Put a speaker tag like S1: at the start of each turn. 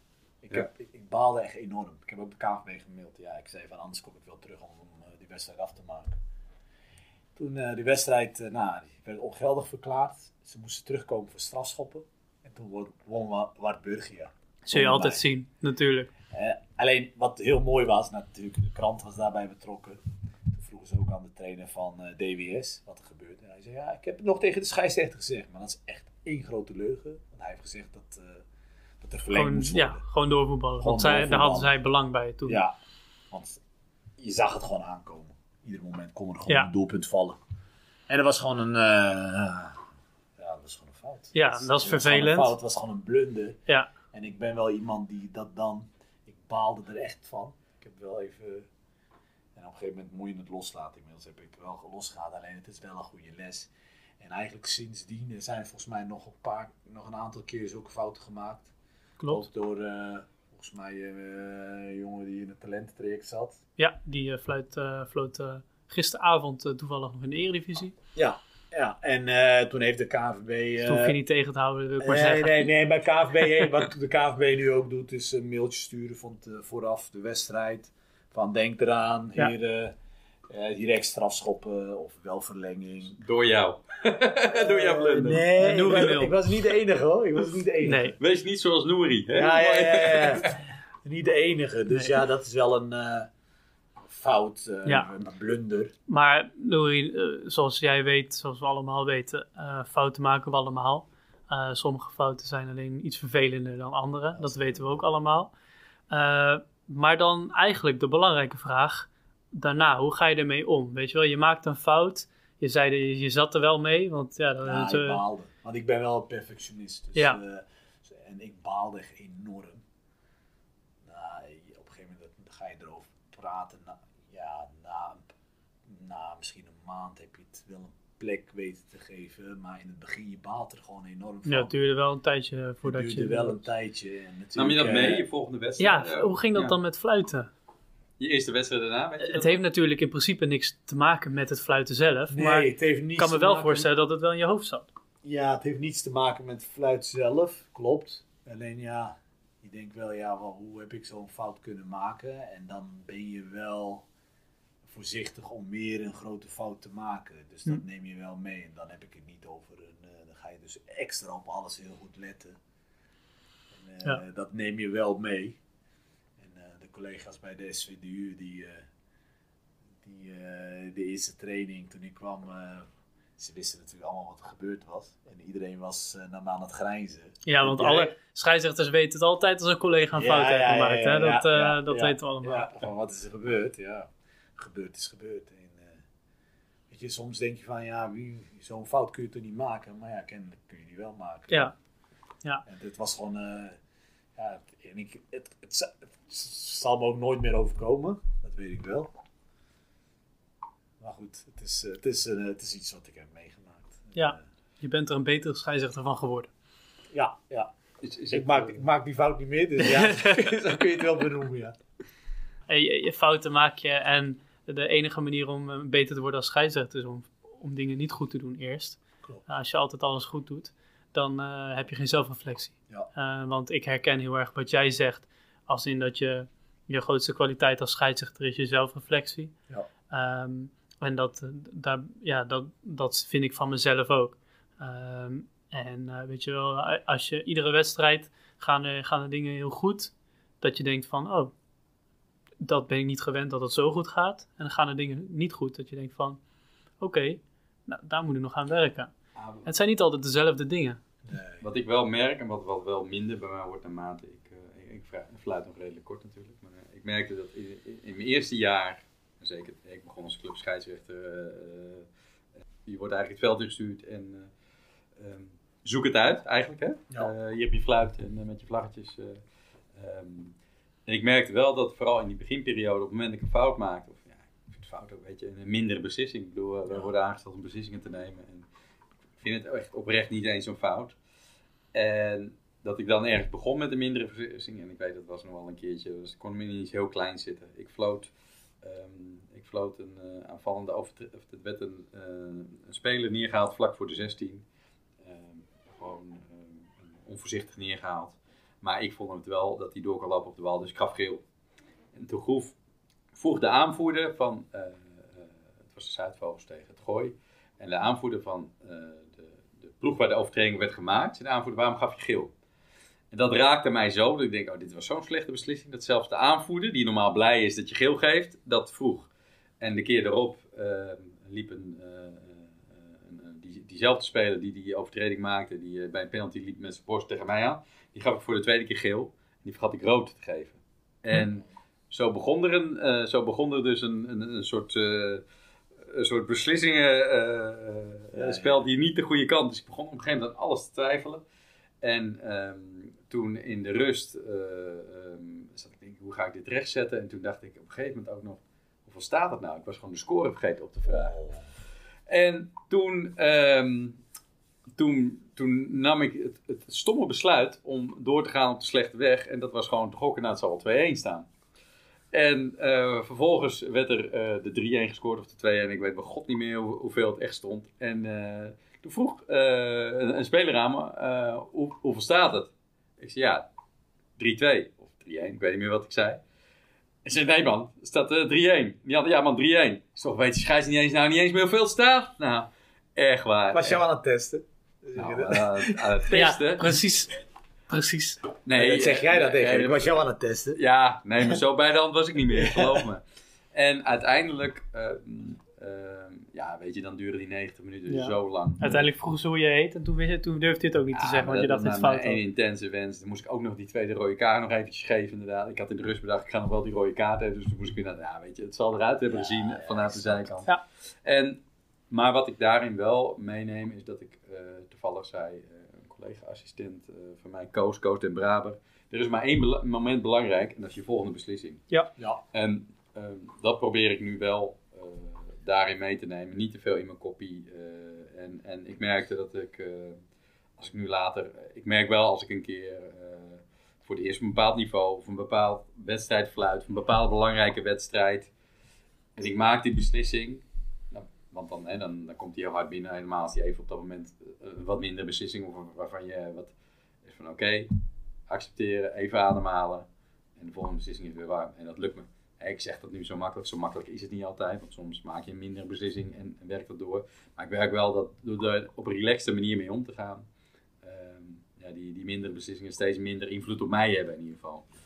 S1: Ik,
S2: Ja.
S1: heb, ik, ik baalde echt enorm. Ik heb ook de KVB gemaild. Ja, ik zei van anders kom ik wel terug om eh, die wedstrijd af te maken. Toen eh, die wedstrijd, eh, nou, die werd ongeldig verklaard. Ze moesten terugkomen voor strafschoppen. En toen won, won Wa- Wartburgia.
S3: zul je altijd zien, natuurlijk.
S1: Eh, alleen wat heel mooi was, natuurlijk, de krant was daarbij betrokken. Toen vroegen ze ook aan de trainer van DWS wat er gebeurde. En hij zei, ja, ik heb het nog tegen de scheidsrechter gezegd. Maar dat is echt één grote leugen. Want hij heeft gezegd dat, dat er verlengd
S3: Gewoon,
S1: moest
S3: ja,
S1: worden.
S3: gewoon doorvoetballen.
S1: Gewoon
S3: Want zij, daar hadden zij belang bij toen.
S1: Ja, want je zag het gewoon aankomen. Ieder moment kon er gewoon
S3: Ja.
S1: een doelpunt vallen. En dat was gewoon een... eh, ja, dat was gewoon een fout.
S3: Ja,
S1: was-
S3: dat is
S1: was
S3: vervelend.
S1: Een fout. Het was gewoon een blunder.
S3: Ja.
S1: En ik ben wel iemand die dat dan... Ik baalde er echt van. Ik heb wel even... En op een gegeven moment moet je het loslaten. Inmiddels heb ik wel losgelaten. Alleen het is wel een goede les. En eigenlijk sindsdien er zijn volgens mij nog een paar... Nog een aantal keer zulke fouten gemaakt.
S3: Klopt.
S1: Ook door... eh, volgens mij eh, een jongen die in het talententraject zat.
S3: Ja, die eh, fluit, eh, floot gisteravond toevallig nog in de Eredivisie.
S1: Ja, ja. en toen heeft de KVB...
S3: Dus
S1: eh,
S3: hoef je niet tegen te houden, wil ik maar
S1: nee,
S3: zeggen.
S1: nee, nee, bij KVB, wat de KVB nu ook doet, is een mailtje sturen van te- vooraf de wedstrijd. Van denk eraan,
S3: Ja.
S1: hier, eh, eh, direct strafschoppen of wel verlenging.
S2: Door jou. Door jouw blunder.
S1: Nee,
S3: En Nouri
S1: ik, ik was niet de enige hoor. Ik was niet de enige.
S3: Nee.
S2: Wees niet zoals Nouri. Hè?
S1: Ja, ja, ja, ja. Niet de enige. Dus
S3: Nee.
S1: ja, dat is wel een eh, fout, eh,
S3: Ja.
S1: een blunder.
S3: Maar eh, zoals jij weet, zoals we allemaal weten, eh, fouten maken we allemaal. Eh, sommige fouten zijn alleen iets vervelender dan andere. Dat weten we ook allemaal. Eh, maar dan eigenlijk de belangrijke vraag daarna, hoe ga je ermee om? Weet je wel, je maakt een fout. Je zei, je, zat er wel mee, want ja,
S1: Ja,
S3: het,
S1: ik
S3: eh,
S1: baalde. Want ik ben wel een perfectionist. Dus,
S3: Ja.
S1: eh, en ik baalde echt enorm. Nou, op een gegeven moment dan ga je erover praten. Na, ja, na, na misschien een maand heb je het wel een plek weten te geven. Maar in het begin, je baalt er gewoon enorm van.
S3: ja, het duurde wel een tijdje
S1: Het
S3: voordat
S1: duurde
S3: je...
S1: wel een tijdje. En natuurlijk,
S2: Nam je dat
S1: eh,
S2: mee, je volgende wedstrijd?
S3: Ja, hoe ging dat
S2: Ja.
S3: dan met fluiten?
S2: Je eerste wedstrijd daarna, weet je
S3: Het
S2: dat
S3: heeft natuurlijk in principe niks te maken met het fluiten zelf.
S1: Nee,
S3: maar
S1: het heeft
S3: ik kan me wel voorstellen dat het wel in je hoofd zat.
S1: Ja, het heeft niets te maken met fluit zelf, klopt. Alleen ja, je denkt wel, ja, wel, hoe heb ik zo'n fout kunnen maken? En dan ben je wel voorzichtig om meer een grote fout te maken. Dus dat
S3: Hm.
S1: neem je wel mee. En dan heb ik het niet over een, eh, dan ga je dus extra op alles heel goed letten. En, eh,
S3: Ja.
S1: Dat neem je wel mee. Collega's bij de SVDU, die, eh, die eh, de eerste training toen ik kwam, eh, ze wisten natuurlijk allemaal wat er gebeurd was. En iedereen was eh, naar aan het grijnzen.
S3: Ja, want
S1: Ja,
S3: alle scheidsrechters weten het altijd als een collega een fout
S1: Ja,
S3: heeft
S1: ja,
S3: gemaakt.
S1: ja,
S3: hè?
S1: ja,
S3: Dat,
S1: ja,
S3: dat
S1: ja,
S3: weten we allemaal.
S1: Ja, van wat is er gebeurd? Ja, gebeurd is gebeurd. En, weet je, soms denk je van, ja, wie- zo'n fout kun je toch niet maken? Maar ja, kennelijk kun je die wel maken.
S3: Ja.
S1: En het was gewoon, ja, en ik, het, het, za- het zal me ook nooit meer overkomen. Dat weet ik wel. Maar goed, het is, eh, het is, eh, het is iets wat ik heb meegemaakt.
S3: Ja.
S1: Eh,
S3: Je bent er een betere scheidsrechter van geworden.
S1: ja, ja.
S2: Is, is
S1: Ik maak, ik maak die fout niet meer, dus ja, zo kun je het wel benoemen, ja.
S3: Je, je fouten maak je en de enige manier om beter te worden als scheidsrechter is om, om dingen niet goed te doen eerst.
S1: Klopt.
S3: Nou, als je altijd alles goed doet, dan eh, heb je geen zelfreflectie.
S1: Ja.
S3: Eh, want ik herken heel erg wat jij zegt, als in dat je je grootste kwaliteit als scheidsrechter is je zelfreflectie.
S1: Ja.
S3: Ehm, en dat, eh, daar, ja, dat, dat vind ik van mezelf ook. Ehm, en weet je wel, als je iedere wedstrijd gaan er, gaan er dingen heel goed, dat je denkt van, oh, dat ben ik niet gewend dat het zo goed gaat. En dan gaan er dingen niet goed, dat je denkt van, oké, nou, daar moet ik nog aan werken. Het zijn niet altijd dezelfde dingen.
S1: Nee.
S2: Wat ik wel merk en wat, wat wel minder bij mij wordt naarmate ik, eh, ik, fluit nog redelijk kort natuurlijk, maar eh, ik merkte dat in, mijn eerste jaar, zeker, ik begon als clubscheidsrechter, eh, eh, je wordt eigenlijk het veld ingestuurd en eh, ehm, zoek het uit eigenlijk hè.
S1: Ja.
S2: Eh, je hebt je fluit en eh, met je vlaggetjes. eh, ehm, en ik merkte wel dat vooral in die beginperiode, op het moment dat ik een fout maakte, of ja, ik vind het fout ook, weet je, een mindere beslissing. Ik bedoel, eh, wij worden aangesteld om beslissingen te nemen en vind het echt oprecht niet eens zo'n fout. En dat ik dan ergens begon met een mindere beslissing. En ik weet, dat was nog wel een keertje. Dus ik kon me niet heel klein zitten. Ik floot, ehm, ik floot een eh, aanvallende. Of het werd een, eh, een speler neergehaald vlak voor de 16. Ehm, gewoon ehm, onvoorzichtig neergehaald. Maar ik vond het wel dat hij door kon lopen op de bal. Dus ik gaf geel. En toen groef, vroeg de aanvoerder van. eh, het was de Zuidvogels tegen het gooi. En de aanvoerder van ploeg waar de overtreding werd gemaakt, zei de aanvoerder, waarom gaf je geel? En dat raakte mij zo, dat ik denk, oh, dit was zo'n slechte beslissing, dat zelfs de aanvoerder, die normaal blij is dat je geel geeft, dat vroeg. En de keer erop eh, liep een, eh, eh, een, die, diezelfde speler die die overtreding maakte, die bij een penalty liep met zijn borst tegen mij aan, die gaf ik voor de tweede keer geel. Die vergat ik rood te geven. En zo begon er, een, zo begon er dus een, een, een soort... een soort beslissingen eh, eh, spel die niet de goede kant. Dus ik begon op een gegeven moment aan alles te twijfelen. En ehm, toen in de rust ehm, zat ik denken, hoe ga ik dit rechtzetten? En toen dacht ik op een gegeven moment ook nog, hoeveel staat het nou? Ik was gewoon de score vergeten op te vragen. En toen ehm, toen, toen nam ik het, het stomme besluit om door te gaan op de slechte weg. En dat was gewoon te gokken, nou het zal wel 2-1 staan. En eh, vervolgens werd er eh, de 3-1 gescoord of de 2-1. Ik weet bij god niet meer hoe- hoeveel het echt stond. En eh, toen vroeg eh, een, een speler aan me, eh, hoe, hoeveel staat het? Ik zei ja, 3-2 of 3-1, ik weet niet meer wat ik zei. Ik zei nee man, het staat eh, 3-1. Die hadden ja man 3-1. Ik zeg, weet je scheids niet eens, nou niet eens meer hoeveel het staat? Nou, echt waar.
S1: Was jou aan het testen?
S2: Nou, aan het
S3: Ja,
S2: testen?
S3: precies. Precies.
S2: Nee,
S1: dat zeg jij dat tegen
S2: eh,
S1: Ik was jou aan het testen.
S2: Ja, nee, maar zo bij de hand was ik niet meer, geloof me. En uiteindelijk, eh, eh, ja, weet je, dan duren die 90 minuten
S3: Ja.
S2: zo lang.
S3: Uiteindelijk vroegen ze hoe je heet en toen, wist je, toen durfde je het ook niet te zeggen, want je dacht dit fout.
S2: Een intense wens. Dan moest ik ook nog die tweede rode kaart nog eventjes geven, inderdaad. Ik had in de rust bedacht, ik ga nog wel die rode kaart hebben. Dus toen moest ik inderdaad, ja, weet je, het zal eruit hebben gezien vanuit de zijkant.
S3: Ja.
S2: En, maar wat ik daarin wel meeneem, is dat ik eh, toevallig zei, collega-assistent eh, van mij, Koos, Koos den Braber. Er is maar één bela- moment belangrijk en dat is je volgende beslissing.
S1: Ja.
S2: En ehm, dat probeer ik nu wel eh, daarin mee te nemen. Niet te veel in mijn kopie. eh, en, en ik merkte dat ik, eh, als ik nu later, ik merk wel als ik een keer eh, voor het eerst een bepaald niveau of een bepaald wedstrijd fluit, of een bepaalde belangrijke wedstrijd. En ik maak die beslissing. Nou, want dan, hè, dan, dan komt die heel hard binnen. Helemaal als die even op dat moment eh, een wat minder beslissing of waarvan je wat is van oké, accepteren, even ademhalen. En de volgende beslissing is weer warm. En dat lukt me. Ik zeg dat nu zo makkelijk. Zo makkelijk is het niet altijd. Want soms maak je een mindere beslissing en, en werkt dat door. Maar ik werk wel dat, door er op een relaxte manier mee om te gaan. ehm, ja, die, die mindere beslissingen steeds minder invloed op mij hebben in ieder geval.